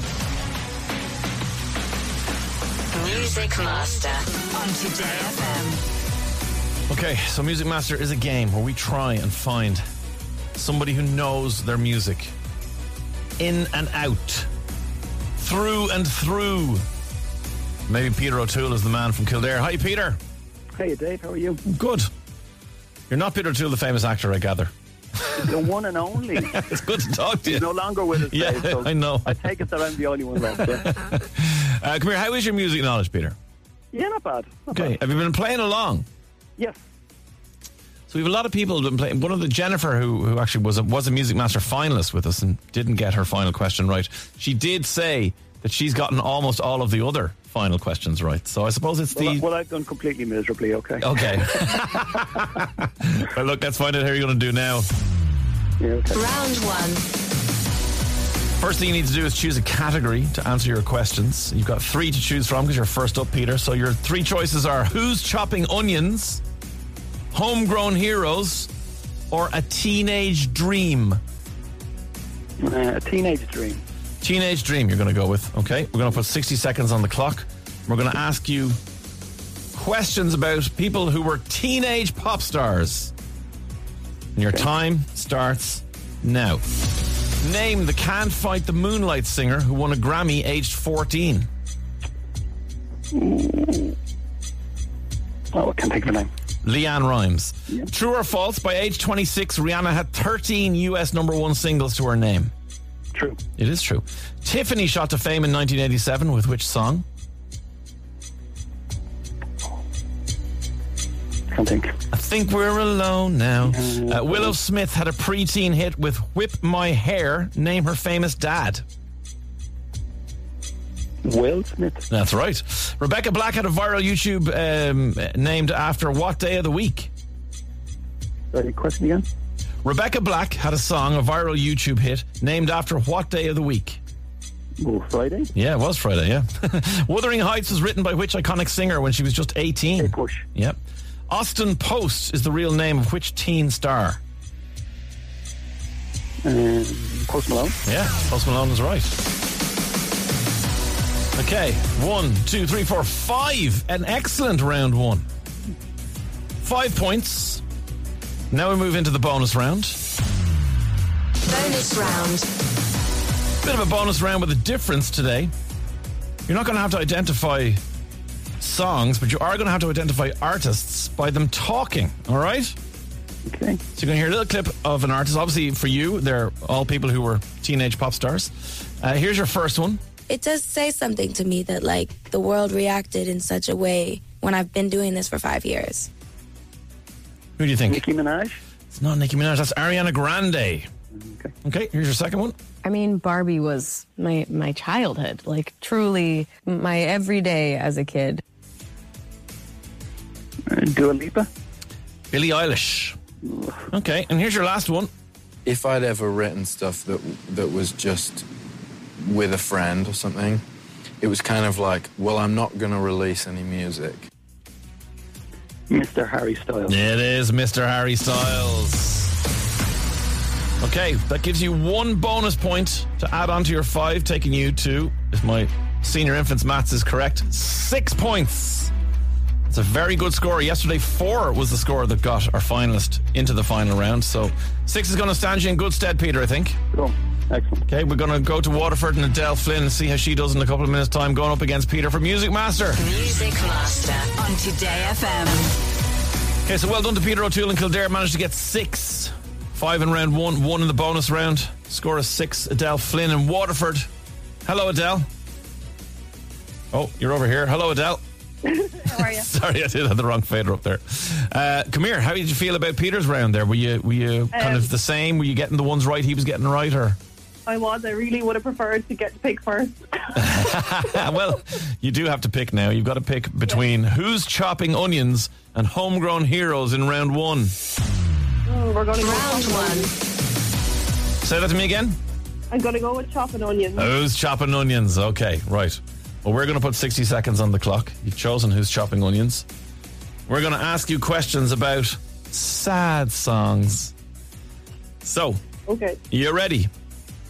Music Master on Today FM. Okay, so Music Master is a game where we try and find somebody who knows their music in and out, through and through. Maybe Peter O'Toole is the man from Kildare. Hi, Peter. Hey Dave, how are you? Good. You're not Peter O'Toole, the famous actor, I gather. The one and only. It's good to talk to He's you. no longer with us. Yeah, Dave, so I know. I take it that I'm the only one left. yeah. Uh, come here. How is your music knowledge, Peter? Yeah, not bad. Not Okay. bad. Have you been playing along? Yes. So we have a lot of people who've been playing. One of the Jennifer, who who actually was a, was a Music Master finalist with us and didn't get her final question right. She did say that she's gotten almost all of the other final questions right. So I suppose it's Well, the well, I've done completely miserably. Okay. okay. well, look, let's find out how you're going to do now. Yeah, okay. Round one. First thing you need to do is choose a category to answer your questions. You've got three to choose from because you're first up, Peter. So your three choices are who's chopping onions, homegrown heroes, or a teenage dream. Uh, a teenage dream. Teenage Dream, you're going to go with. Okay, we're going to put 60 seconds on the clock. We're going to ask you questions about people who were teenage pop stars. And your time starts now. Name the Can't Fight the Moonlight singer who won a Grammy aged 14. Oh, I can't think of a name. Leanne Rhymes. True or false, by age 26, Rihanna had 13 US number one singles to her name. True. It is true. Tiffany shot to fame in 1987 with which song? Can't think. I think we're alone now. Uh, Willow Smith had a preteen hit with Whip My Hair. Name her famous dad. Will Smith. That's right. Rebecca Black had a viral YouTube um, named after what day of the week? Sorry, question again. Rebecca Black had a song, a viral YouTube hit, named after what day of the week? Oh, Friday. Yeah, it was Friday, yeah. Wuthering Heights was written by which iconic singer when she was just 18? Hey, push. Yep. Austin Post is the real name of which teen star? Um, Post Malone. Yeah, Post Malone was right. Okay, one, two, three, four, five. An excellent round one. Five points. Now we move into the bonus round. Bonus round. Bit of a bonus round with a difference today. You're not going to have to identify songs, but you are going to have to identify artists by them talking, all right? Okay. So you're going to hear a little clip of an artist. Obviously, for you, they're all people who were teenage pop stars. Uh, here's your first one. it does say something to me that like the world reacted in such a way when I've been doing this for five years. Who do you think? Nicki Minaj. It's not Nicki Minaj. That's Ariana Grande. Okay. Okay, here's your second one. I mean, Barbie was my my childhood, like truly my everyday as a kid. Uh, Dua Lipa. Billie Eilish. Okay, and here's your last one. if I'd ever written stuff that that was just with a friend or something, it was kind of like, well, I'm not going to release any music. Mr. Harry Styles. It is Mr. Harry Styles. Okay, that gives you one bonus point to add on to your five, taking you to, if my senior infants maths is correct, six points. It's a very good score. Yesterday, four was the score that got our finalist into the final round. So six is going to stand you in good stead, Peter, I think. Cool. Excellent. Okay, we're going to go to Waterford and Adele Flynn and see how she does in a couple of minutes' time, going up against Peter for Music Master. Music Master on Today FM. Okay, so well done to Peter O'Toole and Kildare. Managed to get six. Five in round one, one in the bonus round. Score is six. Adele Flynn and Waterford. Hello, Adele. Oh, you're over here. Hello, Adele. How are you? Sorry, I did have the wrong fader up there. Uh, come here. How did you feel about Peter's round there? Were you were you kind Um, of the same? Were you getting the ones right he was getting right? Or I was. I really would have preferred to get to pick first. well, you do have to pick now. You've got to pick between who's chopping onions and homegrown heroes in round one. Mm, we're going to go. Round one. Say that to me again. I'm going to go with chopping onions. Who's chopping onions? Okay, right. Well, we're going to put 60 seconds on the clock. You've chosen who's chopping onions. We're going to ask you questions about sad songs. So, Okay. you ready?